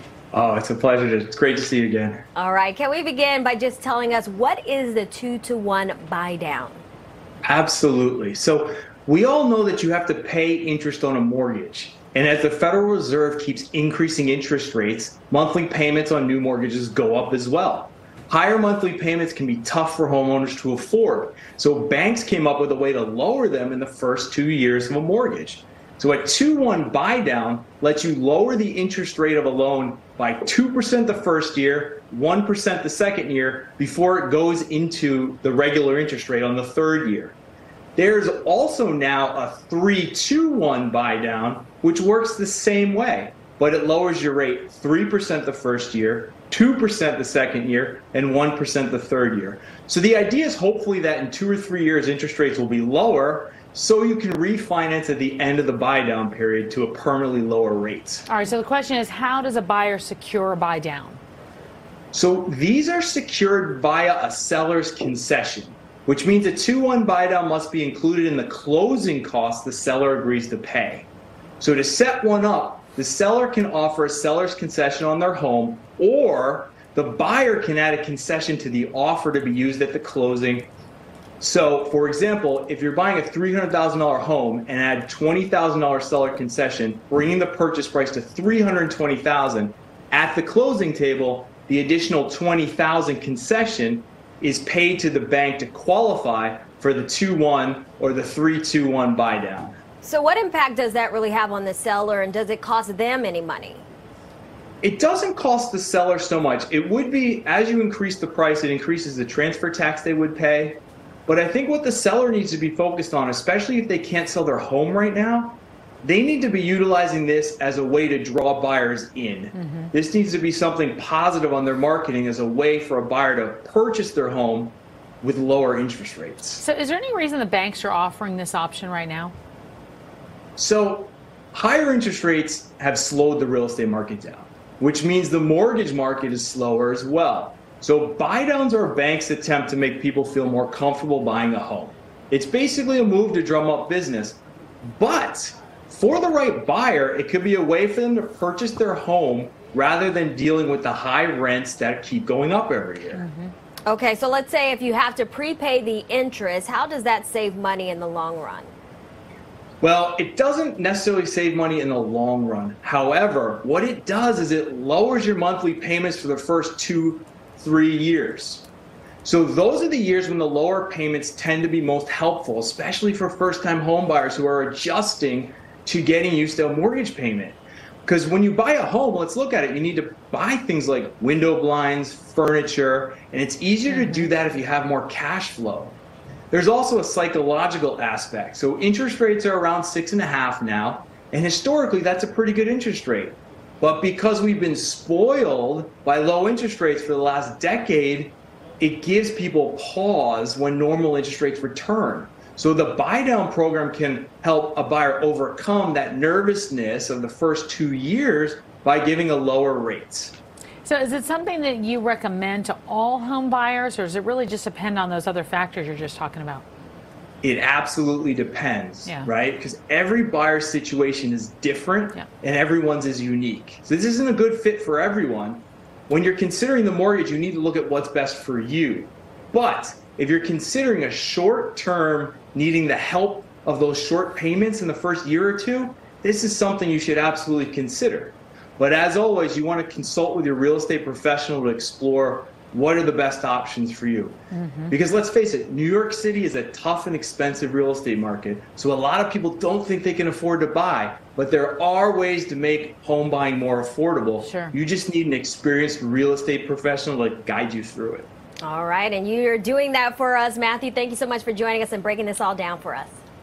Oh, it's a pleasure. To, it's great to see you again. All right, can we begin by just telling us what is the two to one buy down? Absolutely. So we all know that you have to pay interest on a mortgage. And as the Federal Reserve keeps increasing interest rates, monthly payments on new mortgages go up as well. Higher monthly payments can be tough for homeowners to afford. So banks came up with a way to lower them in the first two years of a mortgage. So a 2-1 buy down lets you lower the interest rate of a loan by 2% the first year, 1% the second year before it goes into the regular interest rate on the third year. There's also now a 3-2-1 buy down, which works the same way, but it lowers your rate 3% the first year, 2% the second year, and 1% the third year. So the idea is hopefully that in two or three years, interest rates will be lower so you can refinance at the end of the buy down period to a permanently lower rate. All right, so the question is how does a buyer secure a buy down? So these are secured via a seller's concession which means a 2-1 buy down must be included in the closing costs the seller agrees to pay. So to set one up, the seller can offer a seller's concession on their home, or the buyer can add a concession to the offer to be used at the closing. So, for example, if you're buying a $300,000 home and add $20,000 seller concession, bringing the purchase price to 320,000, at the closing table, the additional 20,000 concession is paid to the bank to qualify for the 2-1 or the 3-2-1 buy down. So what impact does that really have on the seller and does it cost them any money? It doesn't cost the seller so much. It would be, as you increase the price, it increases the transfer tax they would pay. But I think what the seller needs to be focused on, especially if they can't sell their home right now, they need to be utilizing this as a way to draw buyers in. Mm-hmm. This needs to be something positive on their marketing as a way for a buyer to purchase their home with lower interest rates. So, is there any reason the banks are offering this option right now? So, higher interest rates have slowed the real estate market down, which means the mortgage market is slower as well. So, buy downs are a bank's attempt to make people feel more comfortable buying a home. It's basically a move to drum up business. But for the right buyer, it could be a way for them to purchase their home rather than dealing with the high rents that keep going up every year. Mm-hmm. Okay, so let's say if you have to prepay the interest, how does that save money in the long run? Well, it doesn't necessarily save money in the long run. However, what it does is it lowers your monthly payments for the first two, three years. So those are the years when the lower payments tend to be most helpful, especially for first-time homebuyers who are adjusting to getting used to a mortgage payment. Because when you buy a home, let's look at it, you need to buy things like window blinds, furniture, and it's easier to do mm-hmm. that if you have more cash flow. There's also a psychological aspect. So interest rates are around six and a half now, and historically that's a pretty good interest rate. But because we've been spoiled by low interest rates for the last decade, it gives people pause when normal interest rates return. So the buy down program can help a buyer overcome that nervousness of the first two years by giving a lower rate. So is it something that you recommend to all home buyers or does it really just depend on those other factors you're just talking about? It absolutely depends, yeah. right? Because every buyer's situation is different yeah. and everyone's is unique. So this isn't a good fit for everyone. When you're considering the mortgage, you need to look at what's best for you. But if you're considering a short term needing the help of those short payments in the first year or two, this is something you should absolutely consider. But as always, you want to consult with your real estate professional to explore what are the best options for you. Mm-hmm. Because let's face it, New York City is a tough and expensive real estate market. So a lot of people don't think they can afford to buy, but there are ways to make home buying more affordable. Sure. You just need an experienced real estate professional to guide you through it. All right, and you're doing that for us, Matthew. Thank you so much for joining us and breaking this all down for us.